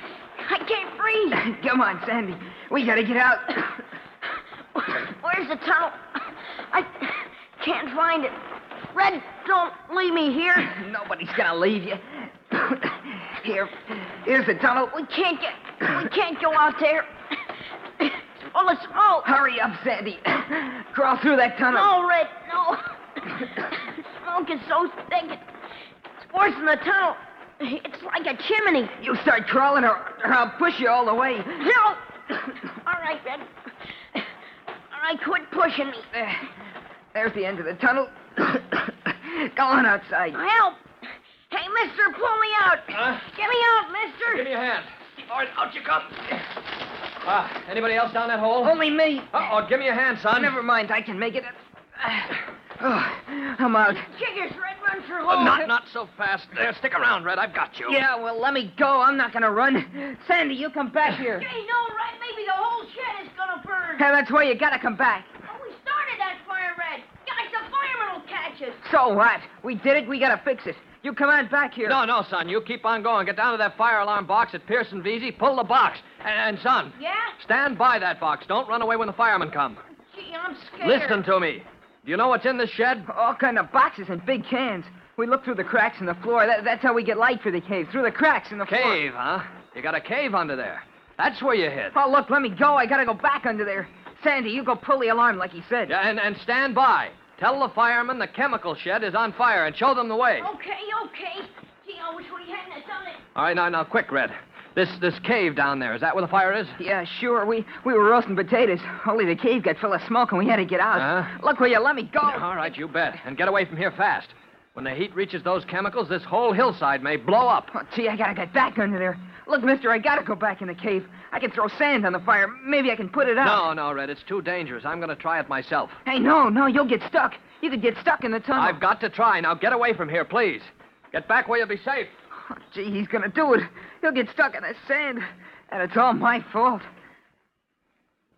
I can't breathe. Come on, Sandy. We gotta get out. Where's the tunnel? I can't find it. Red, don't leave me here. Nobody's gonna leave you. here, here's the tunnel. We can't get. We can't go out there. All the smoke. Hurry up, Sandy. Crawl through that tunnel. No, Red, no. smoke is so thick. It's worse than the tunnel. It's like a chimney. You start crawling, or, or I'll push you all the way. No. All right, Red. All right, quit pushing me. There. There's the end of the tunnel. Go on outside. Help! Hey, mister, pull me out. Get me out, mister. Give me your hand. All right, out you come. Ah, anybody else down that hole? Only me. Uh-oh, give me a hand, son. Oh, Never mind. I can make it. Oh, I'm out. Jiggers, Red, run for Uh, home. not, not so fast. There, stick around, Red. I've got you. Yeah, well, let me go. I'm not going to run. Sandy, you come back here. Hey, no, Red, maybe the whole shed is gonna burn. Hey, that's why you got to come back. Oh, we started that fire, Red. Guys, the fireman will catch us. So what? We did it. We got to fix it. You come on back here. No, no, son. You keep on going. Get down to that fire alarm box at Pearson Veasy. Pull the box. And, and, son, Yeah? stand by that box. Don't run away when the firemen come. Gee, I'm scared. Listen to me. Do you know what's in this shed? All kind of boxes and big cans. We look through the cracks in the floor. That, that's how we get light for the cave. Through the cracks in the floor. Cave, huh? You got a cave under there. That's where you hid. Oh, look, let me go. I got to go back under there. Sandy, you go pull the alarm like he said. Yeah, and, and stand by. Tell the firemen the chemical shed is on fire and show them the way. Okay, okay. Gee, I wish we hadn't have done it. All right, now, now, quick, Red. This this cave down there, is that where the fire is? Yeah, sure. We we were roasting potatoes. Only the cave got full of smoke and we had to get out. Huh? Look, will you let me go? All right, you bet. And get away from here fast. When the heat reaches those chemicals, this whole hillside may blow up. Oh, gee, I gotta get back under there. Look, mister, I gotta go back in the cave. I can throw sand on the fire. Maybe I can put it out. No, no, Red, it's too dangerous. I'm going to try it myself. Hey, no, no, you'll get stuck. You could get stuck in the tunnel. I've got to try. Now get away from here, please. Get back where you'll be safe. Oh, gee, he's gonna do it. He'll get stuck in the sand. And it's all my fault.